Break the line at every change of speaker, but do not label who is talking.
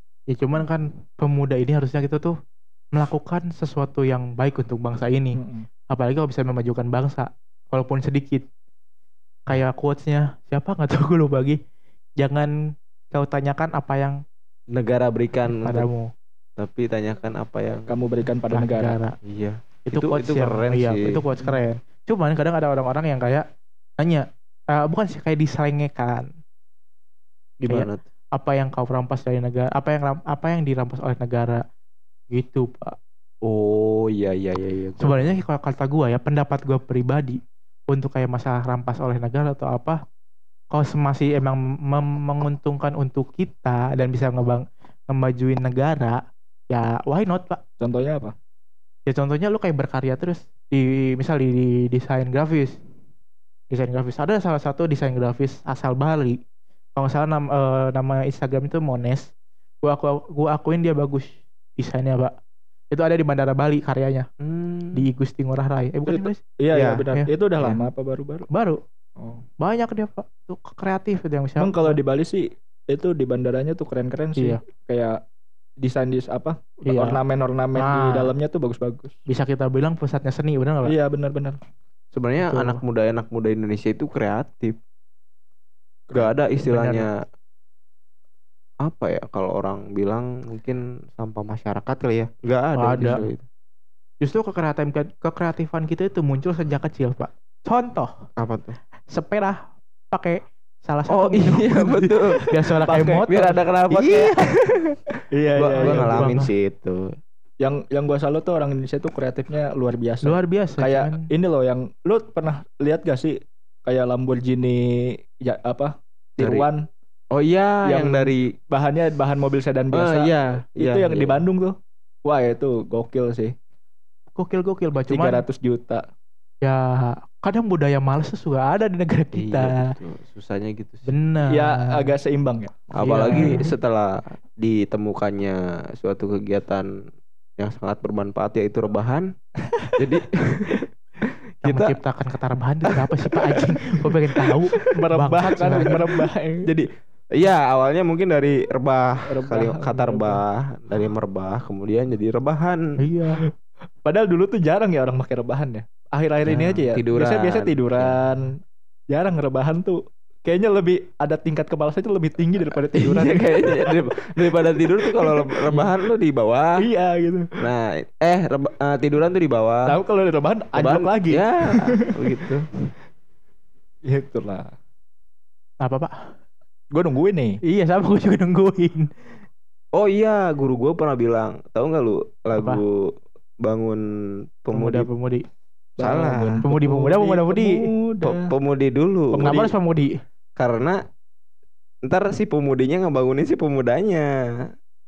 Ya cuman kan pemuda ini harusnya kita tuh melakukan sesuatu yang baik untuk bangsa ini.
Mm-mm.
Apalagi kalau bisa memajukan bangsa, walaupun sedikit. Kayak quotesnya siapa nggak tahu gue lupa lagi. Jangan kau tanyakan apa yang
Negara berikan
padamu
tapi tanyakan apa yang
Kamu berikan pada negara.
iya.
Itu,
Itu-
quotes
itu
yang
keren
iya,
sih.
itu quotes keren. Cuman kadang ada orang-orang yang kayak nanya, eh, bukan sih kayak diselengekan
Gimana? tuh?
apa yang kau rampas dari negara, apa yang apa yang dirampas oleh negara, gitu pak.
Oh iya iya iya iya.
Sebenarnya kalau kata gua ya pendapat gua pribadi untuk kayak masalah rampas oleh negara atau apa kalau masih emang mem- menguntungkan untuk kita dan bisa ngebang ngemajuin negara ya why not pak
Contohnya apa?
ya contohnya lu kayak berkarya terus di misal di, di desain grafis desain grafis ada salah satu desain grafis asal Bali kalau nggak salah nama, eh, nama Instagram itu Mones gua aku gua akuin dia bagus desainnya pak itu ada di Bandara Bali karyanya
Hmm.
di Gusti Ngurah Rai eh bukan
Itu-? Iya, iya
Iya,
benar.
iya.
Itu udah
Iya.
lama apa baru-baru?
baru
Oh.
banyak dia pak itu kreatif itu yang bisa
Emang kalau di Bali sih itu di bandaranya tuh keren-keren sih.
Iya.
Kayak desain dis apa?
Iya.
Ornamen-ornamen di
Ah.
dalamnya tuh bagus-bagus.
bisa kita bilang pusatnya seni benar nggak pak
Iya, benar-benar.
Sebenarnya
Betul.
anak muda anak muda Indonesia itu kreatif. Gak ada istilahnya apa ya kalau orang bilang mungkin sampah masyarakat kali ya. Gak ada.
Ada.
itu.
justru kekreatifan kekreatifan kita itu muncul sejak kecil pak contoh
Apa tuh?
sepeda pakai salah satu
Oh
minum
iya betul.
biar suara kayak motor
Biar ada kenapa
Iya.
Iya,
Gua,
iya,
gua
iya.
ngalamin
Gua-
sih itu.
Yang yang gua salut tuh orang Indonesia tuh kreatifnya luar biasa.
luar biasa
kayak
cuman-
ini loh yang lu pernah lihat gak sih kayak Lamborghini ya apa?
Dari-
Tiruan
Oh iya
Yang
yang, dari
bahannya bahan mobil sedan
Oh
biasa.
iya,
itu
iya,
yang di
iya.
Bandung tuh. Wah itu gokil sih.
Gokil gokil cuman
300 juta.
Ya kadang budaya males suka ada di negara kita.
Iya, betul. Susahnya gitu sih.
benar
ya agak seimbang ya.
Apalagi
Iya.
setelah ditemukannya suatu kegiatan yang sangat bermanfaat yaitu rebahan. Jadi
kita
kita
menciptakan ketarbahan itu apa sih pak anjing gue pengen tahu
merebah
Bangsat
kan
sebenarnya.
merebah
jadi Iya awalnya mungkin dari rebah,
Rebah,
kali kata rebah dari merebah kemudian jadi rebahan.
iya
padahal dulu tuh jarang ya orang pakai rebahan ya akhir-akhir ini
Jarang.
aja ya
Tiduran.
biasanya biasa tiduran jarang rebahan tuh kayaknya lebih ada tingkat kemalasan itu lebih tinggi daripada tiduran
Iya, kayaknya Darip- daripada tidur tuh kalau re- rebahan lu di bawah.
iya gitu
Nah, eh reba- eh, tiduran tuh di bawah.
tahu kalau di rebahan anjlok
Rebahan-
lagi
Ya, begitu.
itulah
apa pak
gue nungguin nih
iya sama gue juga nungguin
Oh iya, guru gua pernah bilang, tahu nggak lu lagu bangun
pemuda
pemudi
pemudi
Salah.
Bangun
Pemudi, pemuda, pemuda, pemudi.
pemudi dulu.
kenapa harus pemudi
Karena ntar si pemudinya ngebangunin si pemudanya.